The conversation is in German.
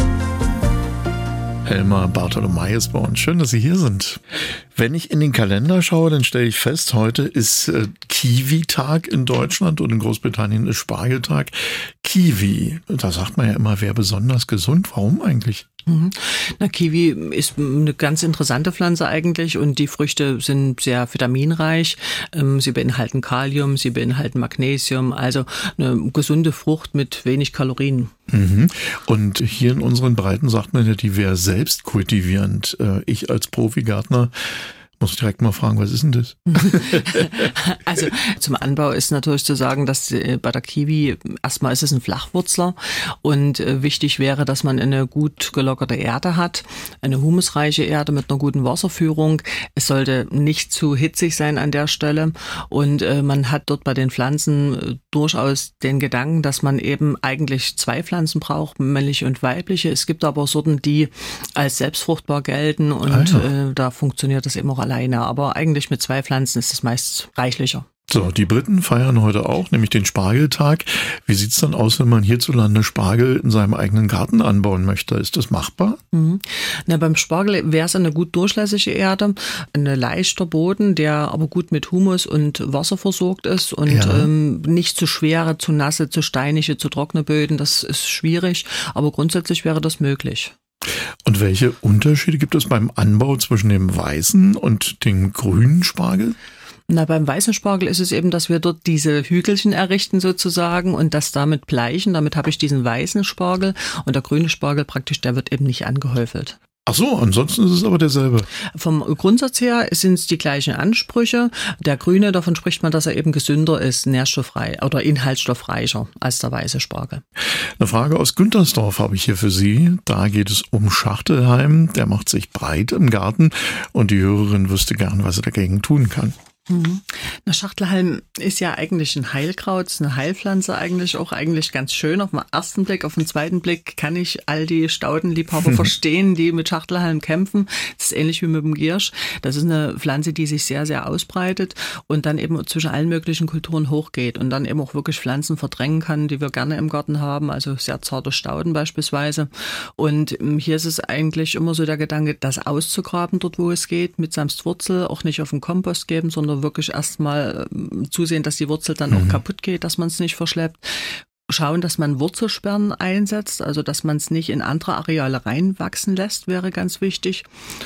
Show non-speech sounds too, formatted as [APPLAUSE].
Helma Bartolomei ist bei uns. Schön, dass Sie hier sind. Wenn ich in den Kalender schaue, dann stelle ich fest, heute ist äh, Kiwi-Tag in Deutschland und in Großbritannien ist Spargeltag. Kiwi, da sagt man ja immer, wer besonders gesund. Warum eigentlich? Mhm. Na, Kiwi ist eine ganz interessante Pflanze eigentlich und die Früchte sind sehr vitaminreich. Ähm, sie beinhalten Kalium, sie beinhalten Magnesium, also eine gesunde Frucht mit wenig Kalorien. Mhm. Und hier in unseren Breiten sagt man ja, die wäre selbst kultivierend. Äh, ich als Profigärtner muss direkt mal fragen, was ist denn das? [LAUGHS] also zum Anbau ist natürlich zu sagen, dass äh, bei der Kiwi erstmal ist es ein Flachwurzler und äh, wichtig wäre, dass man eine gut gelockerte Erde hat, eine humusreiche Erde mit einer guten Wasserführung. Es sollte nicht zu hitzig sein an der Stelle und äh, man hat dort bei den Pflanzen durchaus den Gedanken, dass man eben eigentlich zwei Pflanzen braucht, männliche und weibliche. Es gibt aber Sorten, die als selbstfruchtbar gelten und ah ja. da funktioniert das eben auch allein alleine, aber eigentlich mit zwei Pflanzen ist es meist reichlicher. So, die Briten feiern heute auch, nämlich den Spargeltag. Wie sieht's dann aus, wenn man hierzulande Spargel in seinem eigenen Garten anbauen möchte? Ist das machbar? Mhm. Na, beim Spargel wäre es eine gut durchlässige Erde, ein leichter Boden, der aber gut mit Humus und Wasser versorgt ist und ja. ähm, nicht zu schwere, zu nasse, zu steinige, zu trockene Böden. Das ist schwierig, aber grundsätzlich wäre das möglich. Und welche Unterschiede gibt es beim Anbau zwischen dem weißen und dem grünen Spargel? Na, beim weißen Spargel ist es eben, dass wir dort diese Hügelchen errichten sozusagen und das damit bleichen. Damit habe ich diesen weißen Spargel und der grüne Spargel praktisch, der wird eben nicht angehäufelt. Ach so, ansonsten ist es aber derselbe. Vom Grundsatz her sind es die gleichen Ansprüche. Der Grüne, davon spricht man, dass er eben gesünder ist, nährstofffrei oder inhaltsstoffreicher als der weiße Spargel. Eine Frage aus Güntersdorf habe ich hier für Sie. Da geht es um Schachtelheim. Der macht sich breit im Garten und die Hörerin wüsste gern, was er dagegen tun kann. Mhm. Na, Schachtelhalm ist ja eigentlich ein Heilkraut, eine Heilpflanze eigentlich auch eigentlich ganz schön. Auf den ersten Blick, auf den zweiten Blick kann ich all die Staudenliebhaber mhm. [LAUGHS] verstehen, die mit Schachtelhalm kämpfen. Das ist ähnlich wie mit dem Giersch. Das ist eine Pflanze, die sich sehr, sehr ausbreitet und dann eben zwischen allen möglichen Kulturen hochgeht und dann eben auch wirklich Pflanzen verdrängen kann, die wir gerne im Garten haben, also sehr zarte Stauden beispielsweise. Und ähm, hier ist es eigentlich immer so der Gedanke, das auszugraben dort, wo es geht, mit sanft Wurzel, auch nicht auf den Kompost geben, sondern oder wirklich erstmal ähm, zusehen, dass die Wurzel dann mhm. auch kaputt geht, dass man es nicht verschleppt schauen, dass man Wurzelsperren einsetzt, also dass man es nicht in andere Areale reinwachsen lässt, wäre ganz wichtig.